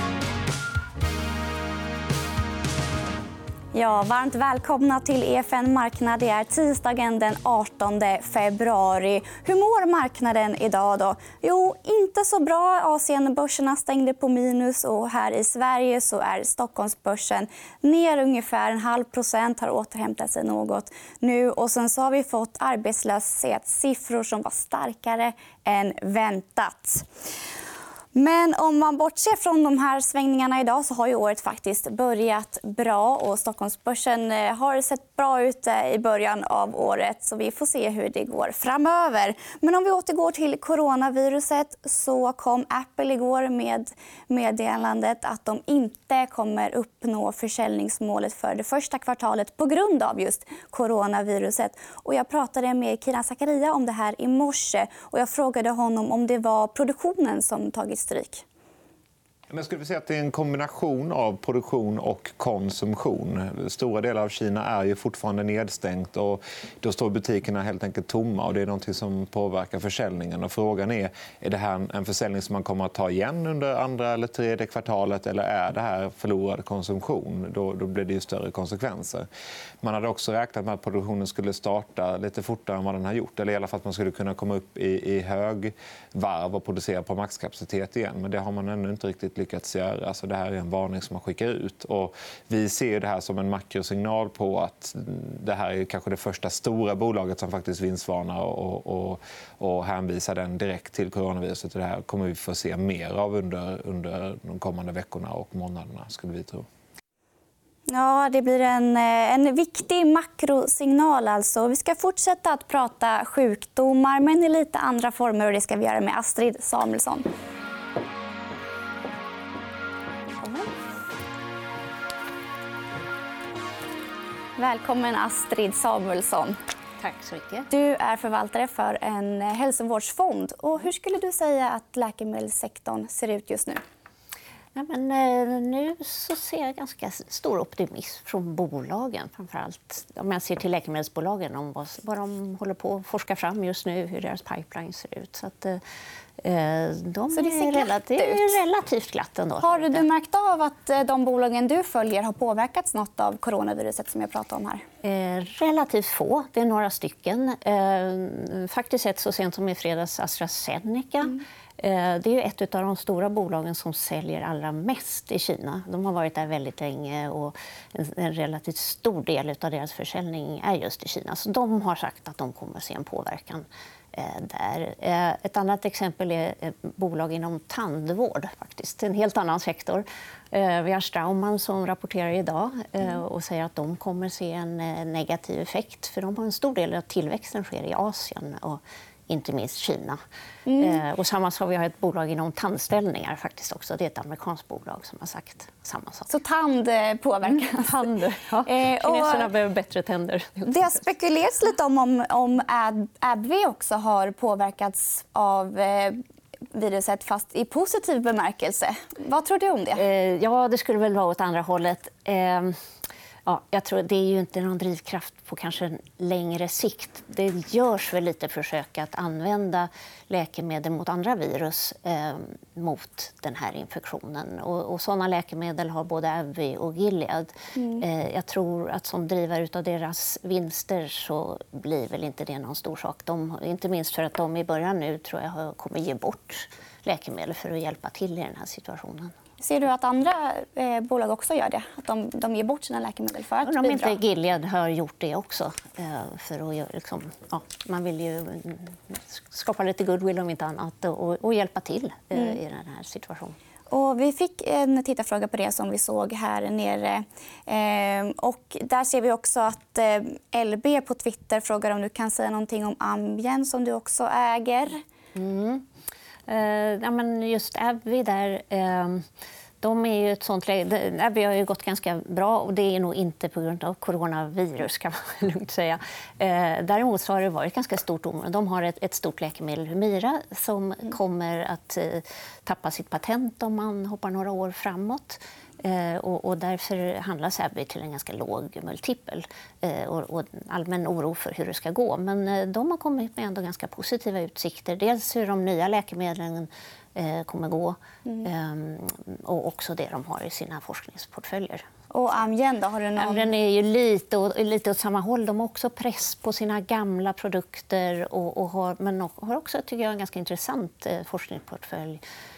Ja, varmt välkomna till EFN Marknad. Det är tisdagen den 18 februari. Hur mår marknaden idag? Då? Jo, inte så bra. Asienbörserna stängde på minus. och Här i Sverige så är Stockholmsbörsen ner ungefär en halv procent. har återhämtat sig något nu. Och sen så har vi fått arbetslöshetssiffror som var starkare än väntat. Men om man bortser från de här svängningarna idag så har ju året faktiskt börjat bra. och Stockholmsbörsen eh, har sett bra ut eh, i början av året. så Vi får se hur det går framöver. Men om vi återgår till coronaviruset så kom Apple igår med meddelandet att de inte kommer uppnå försäljningsmålet för det första kvartalet på grund av just coronaviruset. Och jag pratade med Kiran Zakaria om det här i morse. Och jag frågade honom om det var produktionen som tagit stryk. Men skulle säga att det är en kombination av produktion och konsumtion. Stora delar av Kina är ju fortfarande nedstängt. och Då står butikerna helt enkelt tomma. och Det är något som påverkar försäljningen. Och frågan är är det här en försäljning som man kommer att ta igen under andra eller tredje kvartalet eller är det här förlorad konsumtion. Då, då blir det ju större konsekvenser. Man hade också räknat med att produktionen skulle starta lite fortare än vad den har gjort. Eller i alla fall att man skulle kunna komma upp i, i hög varv och producera på maxkapacitet igen. Men det har man ännu inte riktigt lyckats göra. Så det här är en varning som man skickar ut. Och vi ser det här som en makrosignal på att det här är kanske det första stora bolaget som faktiskt vinstvarnar och, och, och hänvisar den direkt till coronaviruset. Det här kommer vi få se mer av under, under de kommande veckorna och månaderna. skulle vi tro. Ja, det blir en, en viktig makrosignal. Alltså. Vi ska fortsätta att prata sjukdomar, men i lite andra former. och Det ska vi göra med Astrid Samuelsson. Välkommen, Astrid Samuelsson. Tack så mycket. Du är förvaltare för en hälsovårdsfond. Och hur skulle du säga att läkemedelssektorn ser ut just nu? Ja, men, eh, nu så ser jag ganska stor optimism från bolagen. Framförallt om jag ser till läkemedelsbolagen om vad, vad de håller på att forska fram just nu, hur deras pipeline ser ut. Så att, eh, Eh, de så det ser är relativt, är relativt glatt. Ändå. Har du märkt av att de bolagen du följer har påverkats något av coronaviruset? som jag pratade om här? Eh, relativt få. Det är några stycken. Eh, faktiskt ett så sent som i fredags AstraZeneca. Mm. Eh, det är ett av de stora bolagen som säljer allra mest i Kina. De har varit där väldigt länge. och En relativt stor del av deras försäljning är just i Kina. Så de har sagt att de kommer att se en påverkan Eh, där. Eh, ett annat exempel är bolag inom tandvård. Faktiskt. En helt annan sektor. Vi har Straumann som rapporterar idag och säger att de kommer se en negativ effekt. för de har En stor del av tillväxten sker i Asien. Och inte minst Kina. Mm. Eh, och samma sak, vi har ett bolag inom tandställningar. Faktiskt också. Det är ett amerikanskt bolag som har sagt samma sak. Så tand eh, påverkas? Mm, tand. Ja. Eh, Kineserna behöver bättre tänder. Det har spekulerats lite om, om, om AbbVie också har påverkats av viruset fast i positiv bemärkelse. Vad tror du om det? Eh, ja, det skulle väl vara åt andra hållet. Eh, Ja, jag tror det är ju inte någon drivkraft på kanske längre sikt. Det görs väl lite försök att använda läkemedel mot andra virus eh, mot den här infektionen. Och, och såna läkemedel har både AbbVie och Gilead. Mm. Eh, jag tror att som drivare av deras vinster så blir väl inte det någon stor sak. De, inte minst för att de i början nu tror jag kommer ge bort läkemedel för att hjälpa till i den här situationen. Ser du att andra eh, bolag också gör det? Att de, de ger bort sina läkemedel för att Om bidra? inte Gilead har gjort det också. Eh, för att, liksom, ja, man vill ju skapa lite goodwill om inte annat och, och hjälpa till eh, mm. i den här situationen. Och vi fick en tittarfråga på det som vi såg här nere. Eh, och där ser vi också att eh, LB på Twitter frågar om du kan säga någonting om Ambien som du också äger. Mm. Eh, ja, men just Abby där... Eh, De är ju ett sånt läge. Vi har ju gått ganska bra och det är nog inte på grund av coronavirus kan man lugnt säga. Eh, däremot så har det varit ganska stort område. De har ett, ett stort läkemedel, Humira, som mm. kommer att eh, tappa sitt patent om man hoppar några år framåt. Eh, och, och, därför handlas Abby till en ganska låg multipel eh, och, och allmän oro för hur det ska gå. Men eh, de har kommit med ändå ganska positiva utsikter. Dels hur de nya läkemedlen eh, kommer gå mm. Ehm, och också det de har i sina forskningsportföljer. Och Amgen då? Har du någon... Amgen är ju lite, lite åt samma håll. De har också press på sina gamla produkter och, och har, men har också tycker jag, en ganska intressant eh, forskningsportfölj